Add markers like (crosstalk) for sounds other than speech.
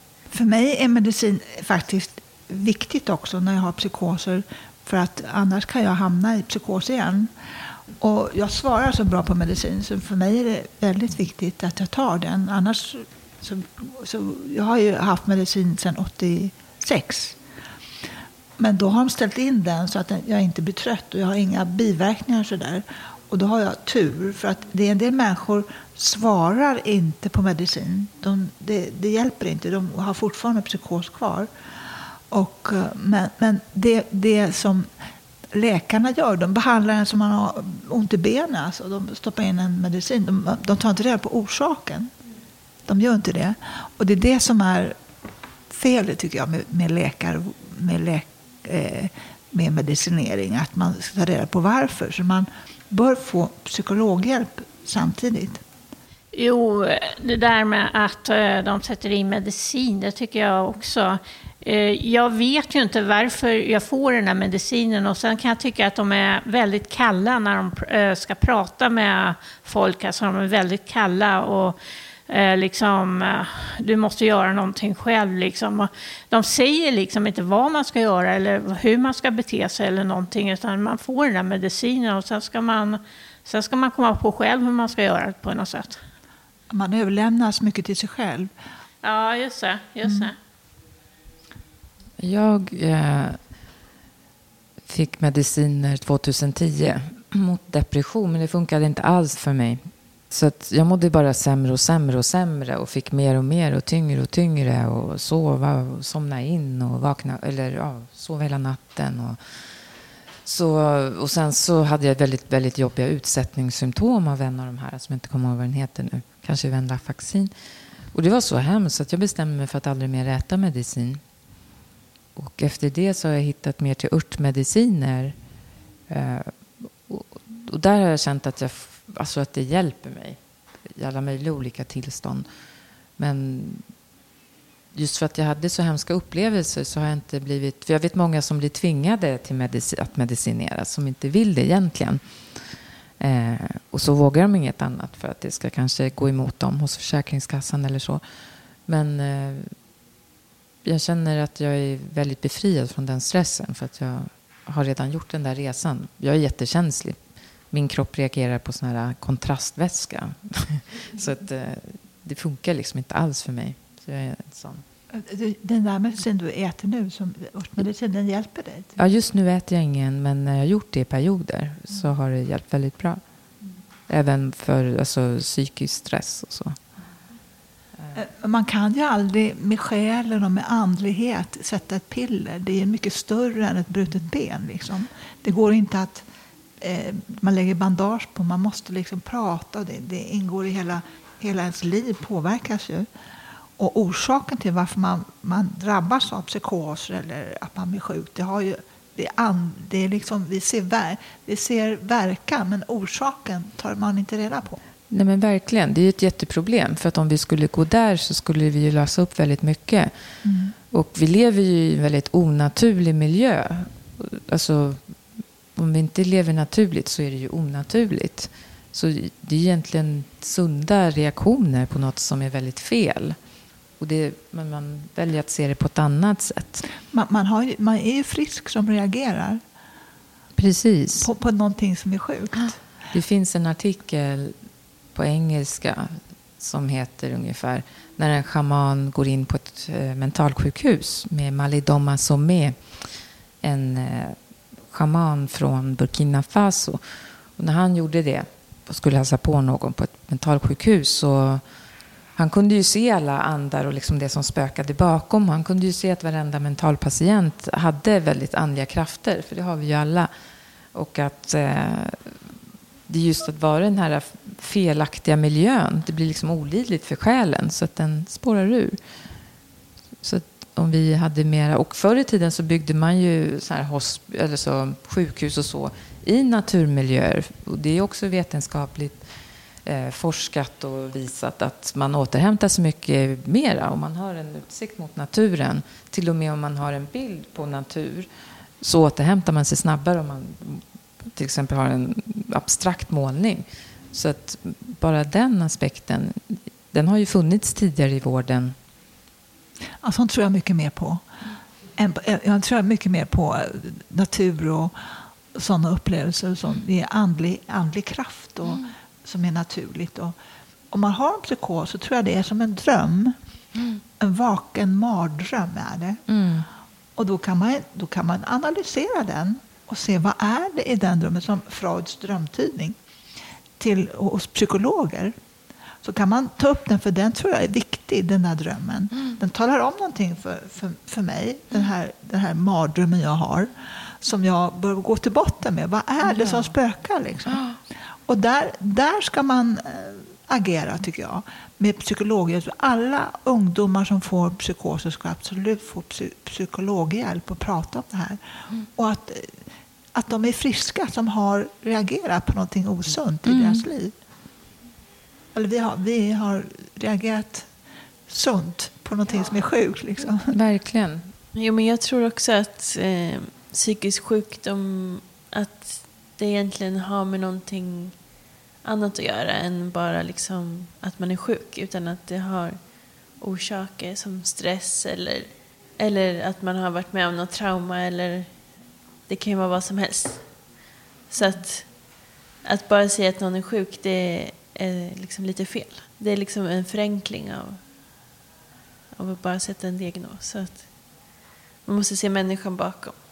För mig är medicin faktiskt viktigt också när jag har psykoser. För att annars kan jag hamna i psykos igen. Och jag svarar så bra på medicin så för mig är det väldigt viktigt att jag tar den. Annars så, så jag har ju haft medicin sedan 86. Men då har de ställt in den så att jag inte blir trött och jag har inga biverkningar sådär. Och då har jag tur, för att det är en del människor svarar inte på medicin. De, det, det hjälper inte, de har fortfarande psykos kvar. Och, eh, men men det, det som läkarna gör, de behandlar en som man har ont i benen. Alltså, de stoppar in en medicin. De, de tar inte reda på orsaken. De gör inte det. Och det är det som är felet, tycker jag, med, med läkare, med, läk, eh, med medicinering. Att man ska ta reda på varför. Så man bör få psykologhjälp samtidigt. Jo, det där med att eh, de sätter in medicin, det tycker jag också. Eh, jag vet ju inte varför jag får den här medicinen och sen kan jag tycka att de är väldigt kalla när de eh, ska prata med folk. Alltså de är väldigt kalla och liksom, du måste göra någonting själv. Liksom. De säger liksom inte vad man ska göra eller hur man ska bete sig eller någonting, utan man får den här medicinen och sen ska man, sen ska man komma på själv hur man ska göra på något sätt man överlämnas mycket till sig själv. Ja, just det. Just det. Mm. Jag eh, fick mediciner 2010 mot depression, men det funkade inte alls för mig. Så att jag mådde bara sämre och sämre och sämre och fick mer och mer och tyngre och tyngre och sova och somna in och vakna, eller ja, sova hela natten. Och, så, och sen så hade jag väldigt, väldigt jobbiga utsättningssymptom av en av de här, som jag inte kommer ihåg vad den heter nu kanske Venlafaxin. Och det var så hemskt att jag bestämde mig för att aldrig mer äta medicin. Och efter det så har jag hittat mer till örtmediciner. Eh, och där har jag känt att, jag, alltså att det hjälper mig i alla möjliga olika tillstånd. Men just för att jag hade så hemska upplevelser så har jag inte blivit... För jag vet många som blir tvingade till medicin, att medicinera som inte vill det egentligen. Eh, och så vågar de inget annat för att det ska kanske gå emot dem hos Försäkringskassan eller så. Men eh, jag känner att jag är väldigt befriad från den stressen för att jag har redan gjort den där resan. Jag är jättekänslig. Min kropp reagerar på sån här kontrastvätska. (laughs) så att, eh, det funkar liksom inte alls för mig. Så jag är sån. Den där medicin du äter nu, som örtmedicin, den hjälper dig? Ja, just nu äter jag ingen, men när jag har gjort det i perioder så har det hjälpt väldigt bra. Även för alltså, psykisk stress och så. Eh, man kan ju aldrig med själen och med andlighet sätta ett piller. Det är mycket större än ett brutet ben. Liksom. Det går inte att eh, man lägger bandage på. Man måste liksom prata. Det, det ingår i hela, hela ens liv påverkas ju. Och orsaken till varför man, man drabbas av psykoser eller att man blir sjuk, det har ju det är, det är liksom, vi, ser ver, vi ser verkan, men orsaken tar man inte reda på. Nej men verkligen, det är ett jätteproblem. För att om vi skulle gå där så skulle vi ju lösa upp väldigt mycket. Mm. Och vi lever ju i en väldigt onaturlig miljö. Alltså, om vi inte lever naturligt så är det ju onaturligt. Så det är egentligen sunda reaktioner på något som är väldigt fel. Och det, men man väljer att se det på ett annat sätt. Man, man, har ju, man är ju frisk som reagerar. Precis. På, på någonting som är sjukt. Det finns en artikel på engelska som heter ungefär när en schaman går in på ett eh, mentalsjukhus med Malidoma Somé, en eh, schaman från Burkina Faso. Och när han gjorde det och skulle hälsa på någon på ett mentalsjukhus så han kunde ju se alla andar och liksom det som spökade bakom. Han kunde ju se att varenda mentalpatient hade väldigt andliga krafter, för det har vi ju alla. Och att eh, det är just att vara i den här felaktiga miljön, det blir liksom olidligt för själen så att den spårar ur. Så om vi hade mera, och förr i tiden så byggde man ju så här hosp, eller så, sjukhus och så i naturmiljöer. Och det är också vetenskapligt eh, forskat och visat att man återhämtar sig mycket mera om man har en utsikt mot naturen. Till och med om man har en bild på natur så återhämtar man sig snabbare om man till exempel har en abstrakt målning. Så att bara den aspekten, den har ju funnits tidigare i vården. Ja, sånt tror jag mycket mer på. Jag tror mycket mer på natur och sådana upplevelser som är andlig, andlig kraft och mm. som är naturligt. Och om man har en psykos så tror jag det är som en dröm. Mm. En vaken mardröm är det. Mm. Och då kan, man, då kan man analysera den och se vad är det i den drömmen, som Freuds drömtidning, till, hos psykologer. Så kan man ta upp den, för den tror jag är viktig, den här drömmen. Mm. Den talar om någonting för, för, för mig, den här, den här mardrömmen jag har, som jag bör gå till botten med. Vad är det som spökar? Liksom? Och där, där ska man äh, agera, tycker jag, med psykologhjälp. Alla ungdomar som får psykoser ska absolut få psy psykologhjälp och prata om det här. Mm. Och att att de är friska som har reagerat på någonting osunt i mm. deras liv. Eller vi har, vi har reagerat sunt på någonting ja. som är sjukt. Liksom. Verkligen. Jo, men jag tror också att eh, psykisk sjukdom, att det egentligen har med någonting annat att göra än bara liksom att man är sjuk. Utan att det har orsaker som stress eller, eller att man har varit med om något trauma eller det kan ju vara vad som helst. Så att, att bara säga att någon är sjuk, det är liksom lite fel. Det är liksom en förenkling av, av att bara sätta en diagnos. Så att man måste se människan bakom.